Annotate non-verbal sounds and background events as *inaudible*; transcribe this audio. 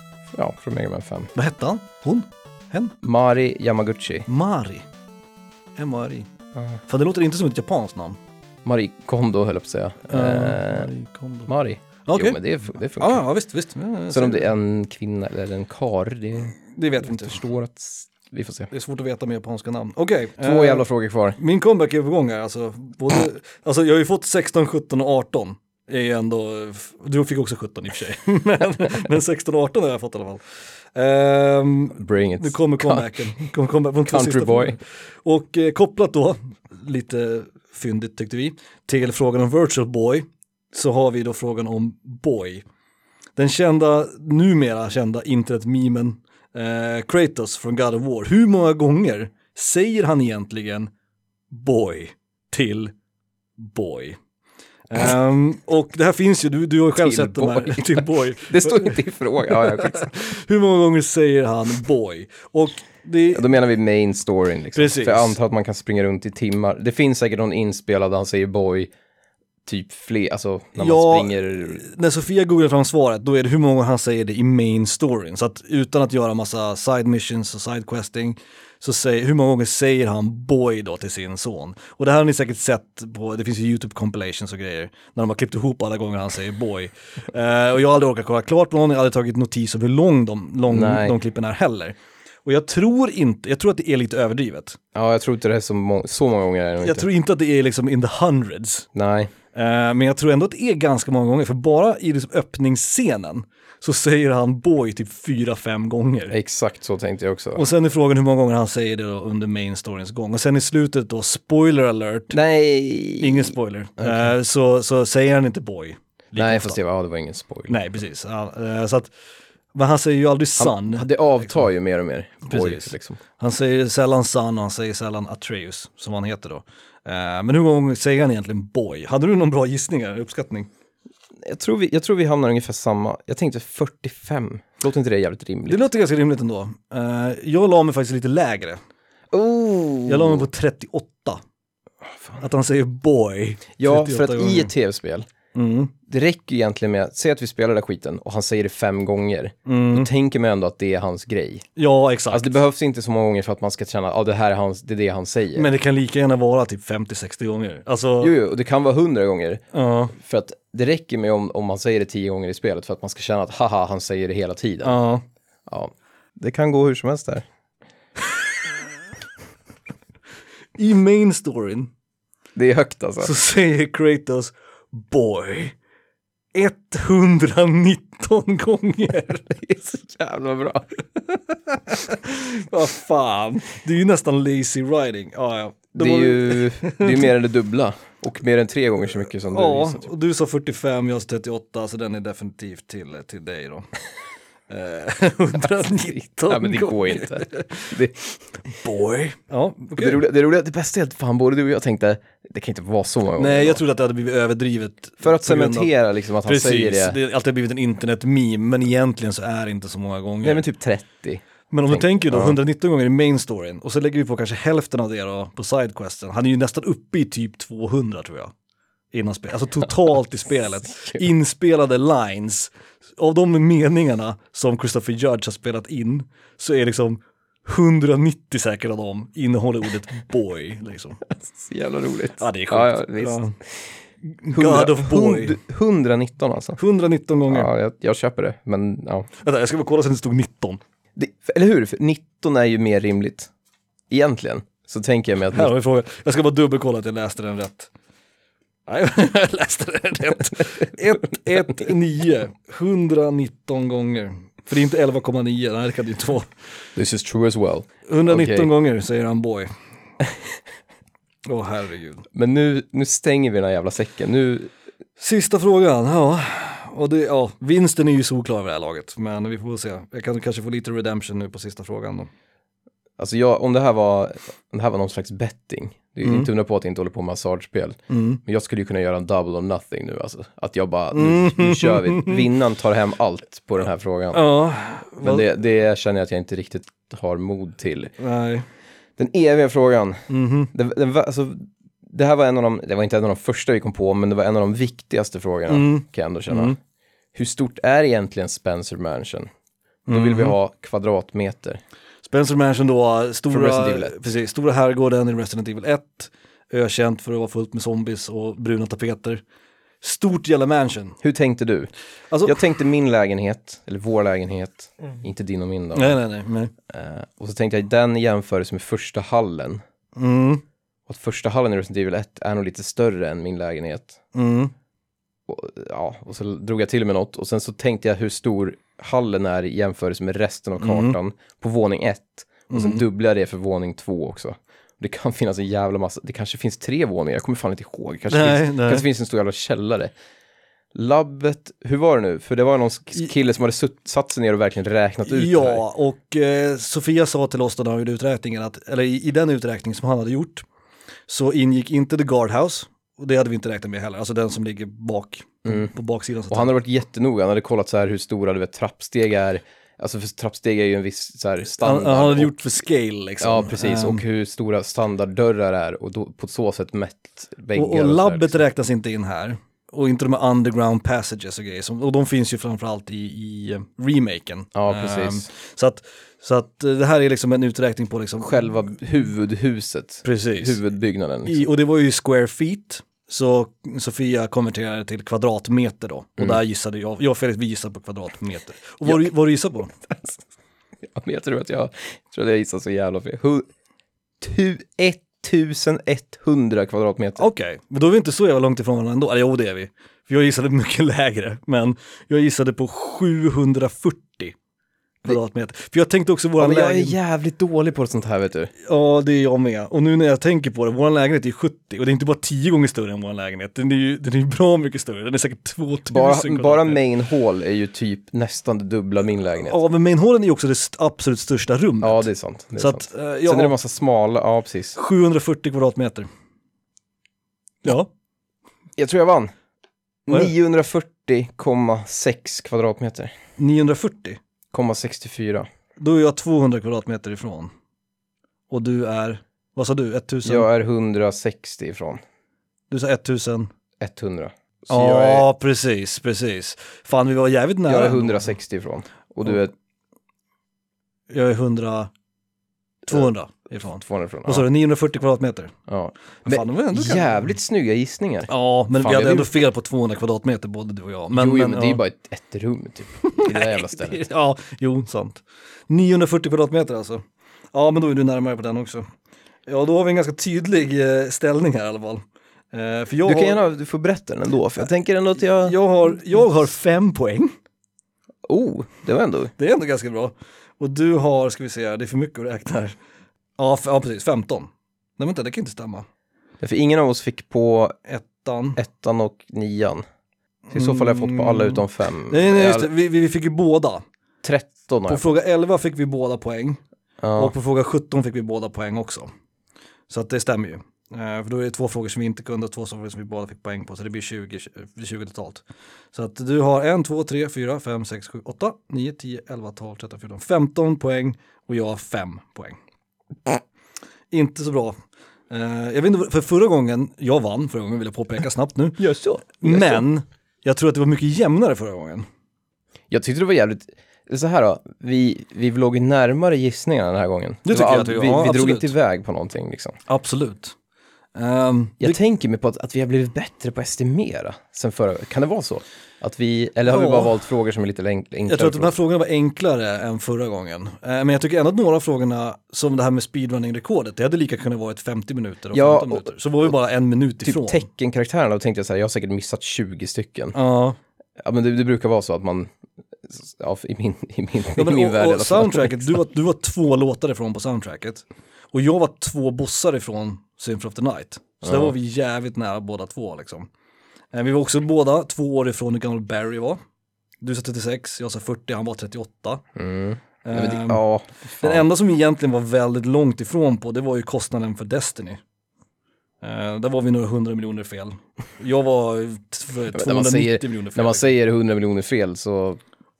Ja, från Mega Man 5. Vad hette han? Hon? Hen? Mari Yamaguchi. Mari. M-A-R-I. Uh, Fan det låter inte som ett japanskt namn. Mari Kondo höll jag på att säga. Eh, Mari Kondo. Mari. Okej. Jo, men det, det funkar. Ja, ja, visst, visst. Ja, Sen om det är en kvinna eller en kar, det det vet vi inte. förstår att vi får se. Det är svårt att veta med japanska namn. Okej. Två eh, jävla frågor kvar. Min comeback är på gång här. Alltså, både, alltså jag har ju fått 16, 17 och 18. Är ju ändå, du fick också 17 i och för sig. *laughs* men, men 16 och 18 har jag fått i alla fall. Ehm, Bring it. nu kommer comebacken. Kommer comeback på de två Country boy. Och eh, kopplat då, lite fyndigt tyckte vi, till frågan om Virtual Boy, så har vi då frågan om Boy. Den kända, numera kända internetmemen eh, Kratos från God of War. Hur många gånger säger han egentligen Boy till Boy? Ehm, och det här finns ju, du, du har ju själv Till sett de här, boy. till Boy. *laughs* Det står inte i frågan. Ja. *laughs* Hur många gånger säger han Boy? Och det, Ja, Då menar vi main storyn. Liksom. Precis. För jag antar att man kan springa runt i timmar. Det finns säkert någon inspelad där han säger boy, typ fler, alltså när Ja, man springer. när Sofia googlar fram svaret, då är det hur många han säger det i main storyn. Så att utan att göra massa side missions och side questing, så säger, hur många gånger säger han boy då till sin son? Och det här har ni säkert sett på, det finns ju YouTube compilations och grejer, när de har klippt ihop alla gånger han säger boy. *laughs* Eh, och jag har aldrig orkat kolla klart på någon, jag har aldrig tagit notis om hur lång de, lång Nej. de klippen är heller. Och jag tror inte, jag tror att det är lite överdrivet. Ja, jag tror inte det är så, må- så många gånger. Jag inte. tror inte att det är liksom in the hundreds. Nej, men jag tror ändå att det är ganska många gånger, för bara i liksom öppningsscenen så säger han boy typ fyra, fem gånger. exakt så tänkte jag också. Och sen är frågan hur många gånger han säger det under main storyns gång. Och sen i slutet då, spoiler alert, Nej! ingen spoiler, Eh, så, så säger han inte boy. Nej, fast det var, ja, det var ingen spoil. Nej, precis. Eh, så att, men han säger ju aldrig. Han, det avtar ju mer och mer. Boy, Precis. liksom. Han säger sällan son och han säger sällan Atreus, som han heter då. Eh, men hur många gånger säger han egentligen boy? Hade du någon bra gissning eller uppskattning? Jag, tror vi, jag tror vi hamnar ungefär samma. Jag tänkte 45. Låter inte det jävligt rimligt? Det låter ganska rimligt ändå. Eh, jag la mig faktiskt lite lägre. Oh. Jag la mig på 38. Att han säger boy. Ja, 38 för att i gånger. ett tv-spel, Mm. det räcker egentligen med, säg att vi spelar den där skiten och han säger det fem gånger. Mm. Då tänker man ändå att det är hans grej. Ja, exakt. Alltså det behövs inte så många gånger för att man ska känna, ja det här är hans, det är det han säger. Men det kan lika gärna vara typ 50-60 gånger. Alltså, Jo, jo, och det kan vara hundra gånger. ja, För att det räcker med om, om man säger det tio gånger i spelet för att man ska känna att haha, han säger det hela tiden. ja. Ja. Det kan gå hur som helst där. *laughs* I main storyn Det är högt alltså. så säger Kratos boy 119 *laughs* gånger. Det är så jävla bra. Vad fan, det är ju nästan lazy writing. Ja, ja. Det är ju det är mer än det *laughs* dubbla. Och mer än tre gånger så mycket som du Ja, gissat. och du sa 45, jag sa 38, så den är definitivt till, till dig då. Eh, *laughs* 119 Nej men det går inte. *laughs* Det, Boy. Ja, okej. det, roliga, det, roliga, det bästa är att fan både du och jag tänkte, det kan inte vara så många gånger. Nej, jag trodde att det hade blivit överdrivet. För att grund av- cementera liksom att han Precis, säger det. det har alltid blivit en internet-meme, men egentligen så är det inte så många gånger. Nej men typ 30. Men om Tänk- du tänker då ja. 119 gånger i main storyn och så lägger vi på kanske hälften av det då på sidequesten. Han är ju nästan uppe i typ 200 tror jag. Innan spel. Alltså totalt i *laughs* spelet. Inspelade lines. Av de meningarna som Christopher Judge har spelat in så är liksom 190 säkert av dem innehåller ordet *laughs* boy. Liksom. Så jävla roligt. Ja det är sjukt. Ja, ja. God of boy. hund- 119 alltså. 119 gånger. Ja, jag, jag köper det. Men ja. Vänta, jag ska bara kolla så det stod 19. Det, eller hur? För 19 är ju mer rimligt. Egentligen. Så tänker jag mig att... Här har vi frågan. Jag ska bara dubbelkolla att jag läste den rätt. Nej, *laughs* jag läste den rätt. 119, 119 gånger. För det är inte 11,9, nej det kan det ju inte vara. This is true as well. 119 Okej. gånger säger han boy. Åh herregud. Men nu, nu stänger vi den här jävla säcken. Nu, Sista frågan, ja. Och det, ja, vinsten är ju solklar vid det här laget, men vi får väl se. Jag kan kanske få lite redemption nu på sista frågan då. alltså jag, om det här var, om det här var någon slags betting. Det är Mm. inte undra på att jag inte håller på med massagespel. Mm. Men jag skulle ju kunna göra en double or nothing nu alltså. Att jag bara, nu, nu kör vi. *laughs* Vinnaren tar hem allt på den här frågan. Ja, Men det, det känner jag att jag inte riktigt har mod till. nej. Den eviga frågan. Det, det, var, alltså, det här var en av de, det var inte en av de första vi kom på, men det var en av de viktigaste frågorna, Mm. kan jag ändå känna. Mm. Hur stort är egentligen Spencer Mansion? Då vill vi Mhm. ha kvadratmeter. Spencer Mansion då, stora, Evil 1. precis, stora herrgården i Resident Evil 1. Ökänt för att vara fullt med zombies och bruna tapeter. Stort jävla mansion. Hur tänkte du? Alltså, Jag tänkte min lägenhet, eller vår lägenhet, inte din och min då. nej, nej, nej. nej. Eh, och så tänkte jag den i jämförelse med första hallen. Mm, Och att första hallen i Resident Evil 1 är nog lite större än min lägenhet. mm, Och, ja, och så drog jag till med något och sen så tänkte jag hur stor hallen är i jämförelse med resten av Mm. kartan på våning ett. Och sen Mm. dubblade jag det för våning två också. Det kan *laughs* finnas en jävla massa, det kanske finns tre våningar, jag kommer fan inte ihåg. Kanske, Nej, finns, nej. kanske finns en stor jävla källare. Labbet, hur var det nu? För det var någon kille som hade satt sig ner och verkligen räknat ut det här. Ja, och eh, Sofia sa till oss då när han gjorde uträkningen att, eller i, i den uträkning som han hade gjort, så ingick inte The Guardhouse, och det hade vi inte räknat med heller, alltså den som ligger bak, Mm. på baksidan. Så Och han hade varit jättenoga, han hade kollat så här hur stora du vet, trappsteg är. Alltså för trappsteg är ju en viss så här, han, standard. han hade och- gjort för scale liksom. Ja, precis. Ehm, Och hur stora standarddörrar är och då, på så sätt mätt väggar. och, och här, labbet liksom. räknas inte in här. Och inte de här underground passages och grejer. Som, och de finns ju framförallt i, i eh, remaken. Ja, Ehm, precis. så att, så att eh, det här är liksom en uträkning på liksom... Själva huvudhuset, Precis. huvudbyggnaden. I, Liksom. och det var ju square feet. Så Sofia konverterade till kvadratmeter då. Och Mm. där gissade jag, jag och Felix vi gissade på kvadratmeter. Och vad, du- vad du gissade på? Ja, jag tror att jag, jag tror att jag gissar så jävla fel. Hu, tu, 1100 kvadratmeter. Okej, men då är vi inte så jävla långt ifrån varandra ändå. Eller jo, det är vi. För jag gissade mycket *laughs* lägre, men jag gissade på 740 kvadratmeter. För jag tänkte också Ja, våran men jag är lägenhet. jävligt dålig på sånt här vet du. Ja, det är jag med. Och nu när jag tänker på det, våran lägenhet är 70 och det är inte bara 10 gånger större än våran lägenhet. Den är ju den är bra mycket större. Den är säkert 2000 Bara, kvadratmeter. bara main hall är ju typ nästan det dubbla min lägenhet. Ja, men mainhallen är ju också det absolut största rummet. Ja, det är sant. Det är så sant. att, eh, Sen ja, är det massa smala, ja precis. 740 kvadratmeter. Ja, Jag tror jag vann. Vad är det? 940,6 kvadratmeter. 940. 64. Då är jag 200 kvadratmeter ifrån. Och du är Vad sa du? 1000? Jag är 160 ifrån. Du sa 1000? 100. Så Ja, jag, är, precis, precis. Fan, vi var jävligt nära. jag är ändå. 160 ifrån. Och du är Jag är 100... 200 ifrån. 200 ifrån. Vad sa du, 940 kvadratmeter? ja. Fan, det var ändå ganska- jävligt snygga gissningar. Ja, men Fan, vi hade jag ändå fel på 200 kvadratmeter både du och jag. Men, jo, jo, men, men det är ju ja. bara ett, ett rum typ. I det där jävla *laughs* stället. Ja, jo, sant. 940 kvadratmeter alltså. Ja, men då är du närmare på den också. Ja, då har vi en ganska tydlig eh, ställning här i alla fall. Eh, för jag, Du kan har, gärna, du får berätta den ändå, för jag tänker ändå att jag... jag, har, jag har fem poäng. Oh, det var ändå... Det är ändå ganska bra. Och du har, ska vi se, det är för mycket att räkna här. Ja, ja precis, 15. Nej vänta, det kan inte stämma. För ingen av oss fick på Ettan. ettan och nian. Så I så fall har jag fått på alla utom fem. Mm. Nej, nej, just det. Vi, vi, vi fick ju båda. 13 har På jag. fråga 11 fick vi båda poäng. Ja. Och på fråga 17 fick vi båda poäng också. Så att det stämmer ju. Eh, för då är det två frågor som vi inte kunde och två frågor som vi båda fick poäng på. Så det blir 20, 20 totalt. Så att du har 1, 2, 3, 4, 5, 6, 7, 8, 9, 10, 11, 12, 13, 14, 15 poäng och jag har 5 poäng. Inte så bra. Eh, jag vet inte, för förra gången, jag vann förra gången vill jag påpeka snabbt nu. Gör så. Men jag tror att det var mycket jämnare förra gången. Jag tyckte det var jävligt... Så här då, vi, vi låg närmare gissningarna den här gången. Det tycker var jag att vi- vi, ja, vi drog inte iväg på någonting liksom. Absolut. Ehm, Jag det, tänker mig på att, att vi har blivit bättre på att estimera sen förra Kan det vara så? Att vi, eller har vi Ja. bara valt frågor som är lite enk- enklare? jag tror att de här frågorna var enklare än förra gången. Eh, men jag tycker ändå att några av frågorna, som det här med speedrunning-rekordet, det hade lika kunnat vara ett 50 minuter och Ja, 15 och- minuter. Så var vi bara en minut ifrån. Typ teckenkaraktärerna, då tänkte jag så här, jag har säkert missat 20 stycken. Ja, Ja men det, det brukar vara så att man, ja i min, i min, ja i men, min och, värld i och soundtracket, du var, du var två låtar ifrån på soundtracket. Och jag var två bossar ifrån Symphony of the Night. Så där var vi jävligt nära båda två liksom. Eh, Vi var också båda två år ifrån hur gammal Barry var. Du sa 36, jag sa 40, han var 38. Mm. Ja, men det, Ehm, ja, Den enda som vi egentligen var väldigt långt ifrån på, det var ju kostnaden för Destiny. Eh, där var vi några hundra miljoner fel. Jag var t- för när man 290 säger- miljoner fel. När man säger 100 miljoner fel så